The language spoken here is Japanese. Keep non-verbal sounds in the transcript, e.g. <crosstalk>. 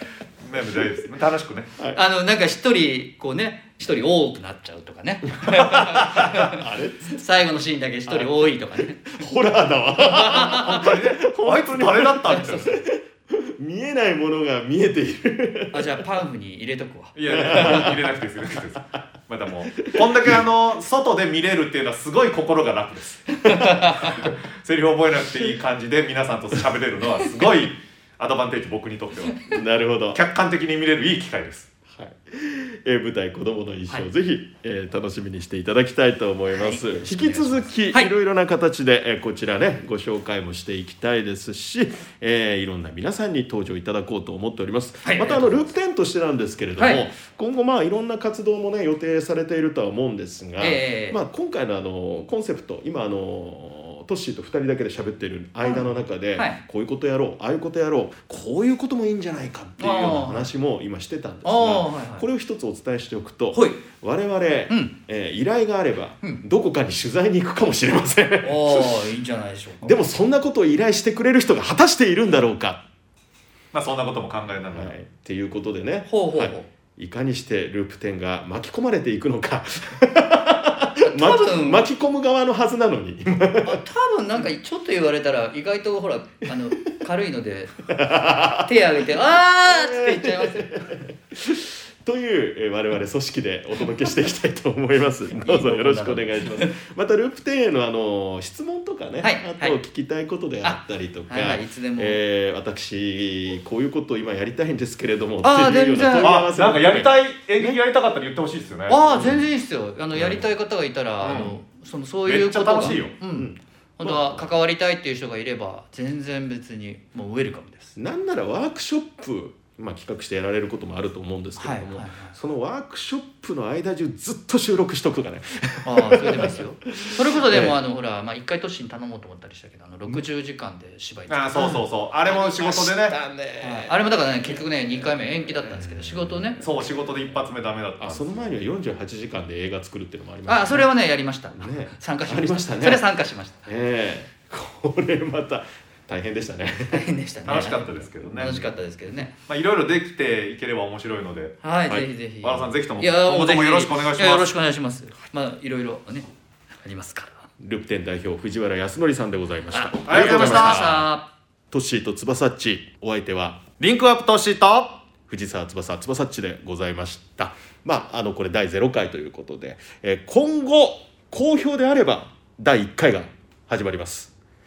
大丈夫です楽しくねあのなんか一人こうね一人多くなっちゃうとかね <laughs> あれ最後のシーンだけ一人多いとかねホラーだわ本当にねあいつ誰だったみたいな見えないものが見えている <laughs> あじゃあパンフに入れとくわいや入れなくていいです入れなくていいですまたもうこんだけあの外で見れるっていうのはすごい心が楽ですセリフ覚えなくていい感じで皆さんと喋れるのはすごいアドバンテージ僕にとってはなるほど客観的に見れるいい機会ですはい、えー舞台「子どもの一生」はいぜひ、えー楽しみにしていただきたいと思います、はい引き続き、はいい、ろいろな形で、えーこちらねご紹介もしていきたいですし、えーいろんな皆さんに登場いただこうと思っております、はいまたあのループ10としてなんですけれども、はい今後まあいろんな活動もね予定されているとは思うんですが、ええまあ、今回のあのコンセプト今あのトッシーと2人だけで喋ってる間の中で、はいこういうことやろうああいうことやろうこういうこともいいんじゃないかっていうような話も今してたんですが、ああはいはいこれを一つお伝えしておくと、ほい我々、んえー依頼があれば、うんどこかに取材に行くかもしれませんおーいいんじゃないでしょうかでもそんなことを依頼してくれる人が果たしているんだろうかまあそんなことも考えながら、はい、っていうことでねほうほうほう、はいいかにしてループ10が巻き込まれていくのか巻多き分巻き込む側のはずなのに <laughs> あ多分なんかちょっと言われたら意外とほらあの軽い <laughs> ので手挙げて「あー!」って言っちゃいますよという、えー我々組織でお届けしていきたいと思い <laughs> ます。どうぞよろしくお願いします。またループ10へのあの質問とかね、はいあと聞きたいことであったりとか、はいはいいつでも、えー私こういうことを今やりたいんですけれどもあーっていうような全然問い合わあせもなんかやりたい演劇やりたかったら言ってほしいですよねああ全然いいですよあのやりたい方がいたら、うんあのそのそういうことがめっちゃ楽しいようんん本当は関わりたいっていう人がいれば全然別にもうウェルカムですなんならワークショップ、まあ、企画してやられることもあると思うんですけれども、はいはいはいそのワークショップの間中ずっと収録しとくがねああそれでもいいですよそれこそでも、ええあのほら、まあ、一回都市に頼もうと思ったりしたけどあの60時間で芝居作るあそうそうそうあれも仕事でねはいあれもだからね結局ね2回目延期だったんですけど仕事をねそう仕事で一発目ダメだったんあですその前には48時間で映画作るっていうのもありますあそれはねやりました、ね参加しあまりしたましたねそれ参加しましたええこれまた大変でしたね大変でしたね楽しかったですけどね楽しかったですけどねまあいろいろできていければ面白いのではい、はいぜひぜひ和田さんぜひともいや今後ともよろしくお願いしますやよろしくお願いしますまあいろいろねありますからルプテン代表藤原康則さんでございましたありがとうございましたありがとうございましたトッシーと翼っちお相手はリンクアップ投資と藤沢翼翼っちでございましたまああのこれ第0回ということで、えー今後好評であれば第1回が始まります